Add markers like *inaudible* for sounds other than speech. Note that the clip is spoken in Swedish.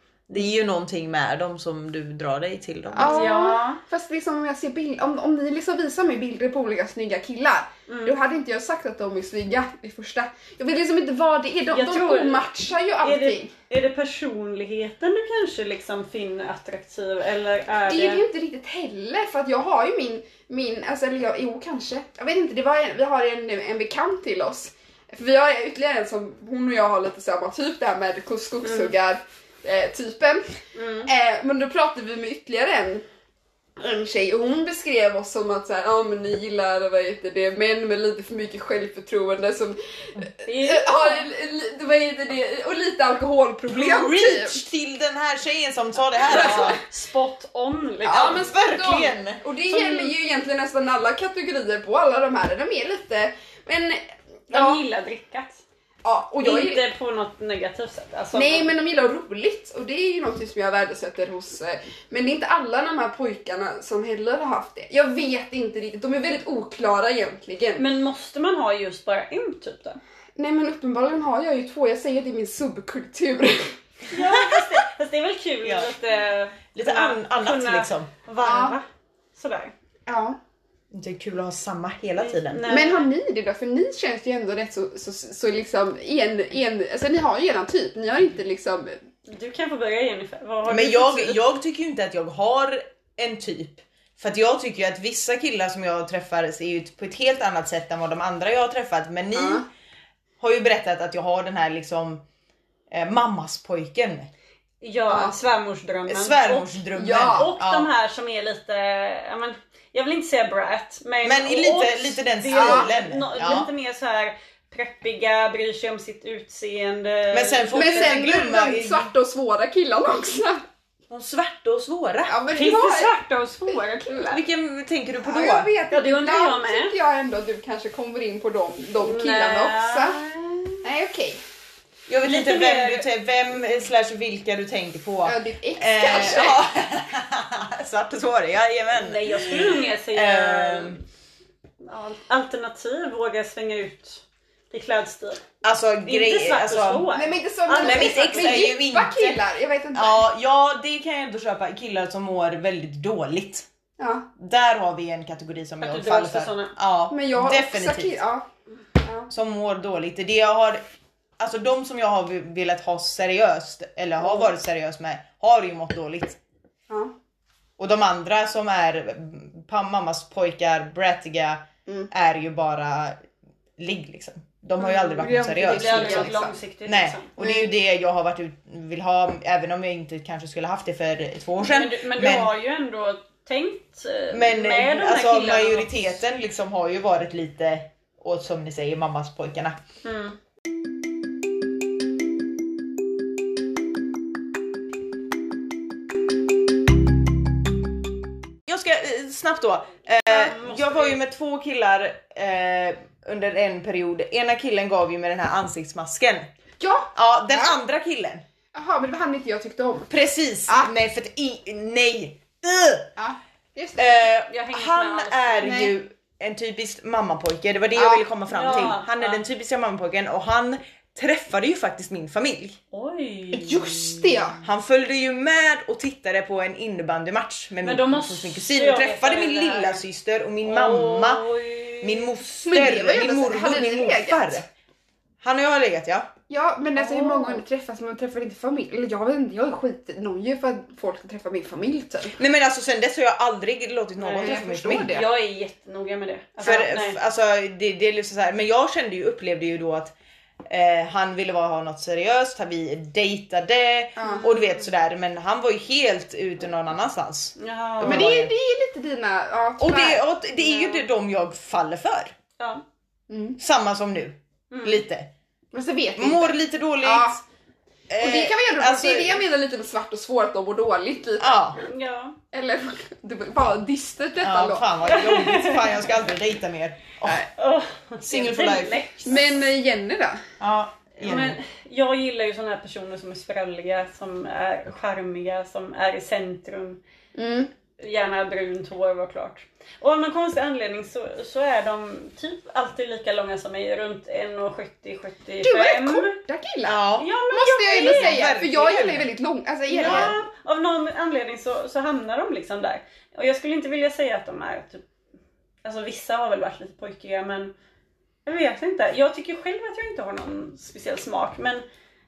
det är ju någonting med dem som du drar dig till dem. Ja. Alltså, Ja. Fast liksom om, jag ser bild, om, om ni liksom visar mig bilder på olika snygga killar, Mm. då hade inte jag sagt att de är snygga i första. Jag vet liksom inte vad det är, de, Jag de tror- omatchar ju Är allting. det, Det, är det personligheten du kanske liksom finner attraktiv eller är är det... det ju inte riktigt heller för att jag har ju min, min alltså eller jag, jo kanske, jag vet inte, det var en, vi har en, en bekant till oss. För vi har ytterligare en som, hon och jag har lite samma typ det här med skog- skogshuggar eh, typen. Eh, men då pratade vi med ytterligare en en tjej och hon beskrev oss som att så här, ah, men ni gillar vad heter det, män med lite för mycket självförtroende som eh, har en- en li- vad heter det, och lite alkoholproblem. Typ. Reach till den här tjejen som sa det här alltså. *laughs* Spot on liksom. Ja men verkligen. verkligen! Och det Som- gäller ju egentligen nästan alla kategorier på alla de här, de är lite men De ja, gillar drickat. ja och jag Inte på något negativt sätt. Alltså, Nej men de gillar roligt och det är ju något som jag värdesätter hos eh, Men det är inte alla de här pojkarna som heller har haft det. Jag vet inte riktigt, de är väldigt oklara egentligen. Men måste man ha just bara en typ då? Nej men uppenbarligen har jag ju två, jag säger det är min subkultur. Ja, *laughs* fast, det, fast det är väl kul Ja. lite... Lite an, annat liksom. Varva. Sådär. Ja. Inte kul att ha samma hela tiden. Nej. *laughs* Men har ni det då? För ni känns ju ändå rätt så, så, så, så liksom en, en, alltså ni har ju eran typ, ni har inte liksom Du kan få börja Jennifer. Vad har Men du jag, för typ? jag tycker ju inte att jag har en typ. För att jag tycker ju att vissa killar som jag träffar ser ut på ett helt annat sätt än vad de andra jag har träffat. Men ni Ja. har ju berättat att jag har den här liksom eh, mammas pojken. Ja, Ja. svärmorsdrömmen. Svärmorsdrömmen. ja, Och, och de här som är lite, ja, men, jag vill inte säga brat. Men, Men i lite, och- lite den Ja, stilen. nå- Ja. Lite mer så här preppiga, bryr sig om sitt utseende. Men sen får Men vi sen inte glömma de svarta och svåra killarna också. de svarta och svåra. Ja, men Finns jag- det svarta och svåra killar? Vilken tänker du på då? Ja, jag vet Ja, det undrar Ibland jag med. tycker jag ändå att du kanske kommer in på de, de killarna också. Nej okej. Jag vet Lite inte vem, mer- du tän- vem eh, slash vilka du tänker på. Ja, ditt ex Eh, kanske. ja. *laughs* Svart och svårig, jajamän. Nej jag skulle nog mer säga Ehm. al- alternativ, våga svänga ut i klädstil. Alltså inte grejer, svart och alltså. svår. Nej men inte så. men mitt ex men är ju djupa inte- killar, jag vet inte. Ja, ja, det kan jag ändå köpa. Killar som mår väldigt dåligt. Ja, Där har vi en kategori som Att jag du faller dras till för. såna. Ja, Men jag har definitivt. också killar. Ja. Ja. Som mår dåligt. Det jag har, alltså de som jag har velat ha seriöst, eller har Mm. varit seriös med, har ju mått dåligt. Ja. Och de andra som är mm, pa- mammas pojkar, brattiga, Mm. är ju bara ligg liksom. De har ju aldrig varit Mm, något det Det seriöst. blir aldrig liksom. något långsiktigt. Nej, liksom. och det är ju det jag har varit ut, vill ha, även om jag inte kanske skulle haft det för två år sedan. Men, du, men du har ju ändå tänkt eh, men, med de här alltså killarna. majoriteten liksom har ju varit lite åt som ni säger mammas pojkarna. Mm. Jag ska eh, snabbt då. Eh, måste jag var vi- ju med två killar eh, under en period. Ena killen gav ju med den här ansiktsmasken. ja, Ja, den Ja. andra killen. jaha men det var han inte jag tyckte om. Precis. Ah. Nej, för att i, nej. Ugh. Ja, just det. Eh, Eh, Jag hänger inte han med alls. är Nej. ju en typisk mammapojke, det var det Ja. jag ville komma fram Ja, till. Han är ja. den typiska mammapojken och han träffade ju faktiskt min familj. Oj. Just det ja. Han följde ju med och tittade på en innebandymatch med Men min, då måste hos min kusin jag och träffade veta min det här. lilla syster och min mamma, Oj. min Men det var moster, ju ändå min så- hade morbror, ni min legat? morfar. Han och jag har legat ja. Ja men alltså hur Åh. många har ni träffats? Man träffar inte familj. Eller jag vet inte, jag är skitnojig för att folk ska träffa min familj typ. Nej men alltså sen dess har jag aldrig låtit någon Nej, jag träffa min förstår familj. det. Jag är jättenoga med det. Alltså, För, nej. f- alltså, det, det är liksom så här. Men jag kände ju, upplevde ju då att eh, han ville vara, ha något seriöst, han- vi dejtade Ja. och du vet sådär. Men han var ju helt ute någon annanstans. Ja. Men det är, det är lite dina, ja Och tyvärr. det, och det är ju Ja. det, de jag faller för. ja. Mm. Samma som nu. Mm. Lite. Men så vet jag Mår lite dåligt. Ja. Och det eh, kan man göra, alltså- det är det jag menar lite med svart och svårt, de mår dåligt lite. *laughs* Ja, ja. Eller *laughs* det var fan dystert detta ja låt. fan vad jobbigt. Fan jag ska aldrig dejta mer. Oh, Åh, single for det är life. lätt. Men eh, Jenny då? Ja, Jenny. Men jag gillar ju såna här personer som är spralliga, som är charmiga, som är i centrum. Mm. Gärna brunt hår var klart. Och av någon konstig anledning så, så är de typ alltid lika långa som mig, runt 1,70-75. Du är korta killar! Ja, Ja. men Måste jag ändå vet. säga, för jag verkligen. gillar ju väldigt lång, alltså är det? Ja, av någon anledning så, så hamnar de liksom där. Och jag skulle inte vilja säga att de är typ... Alltså vissa har väl varit lite pojkiga men jag vet inte. Jag tycker själv att jag inte har någon speciell smak men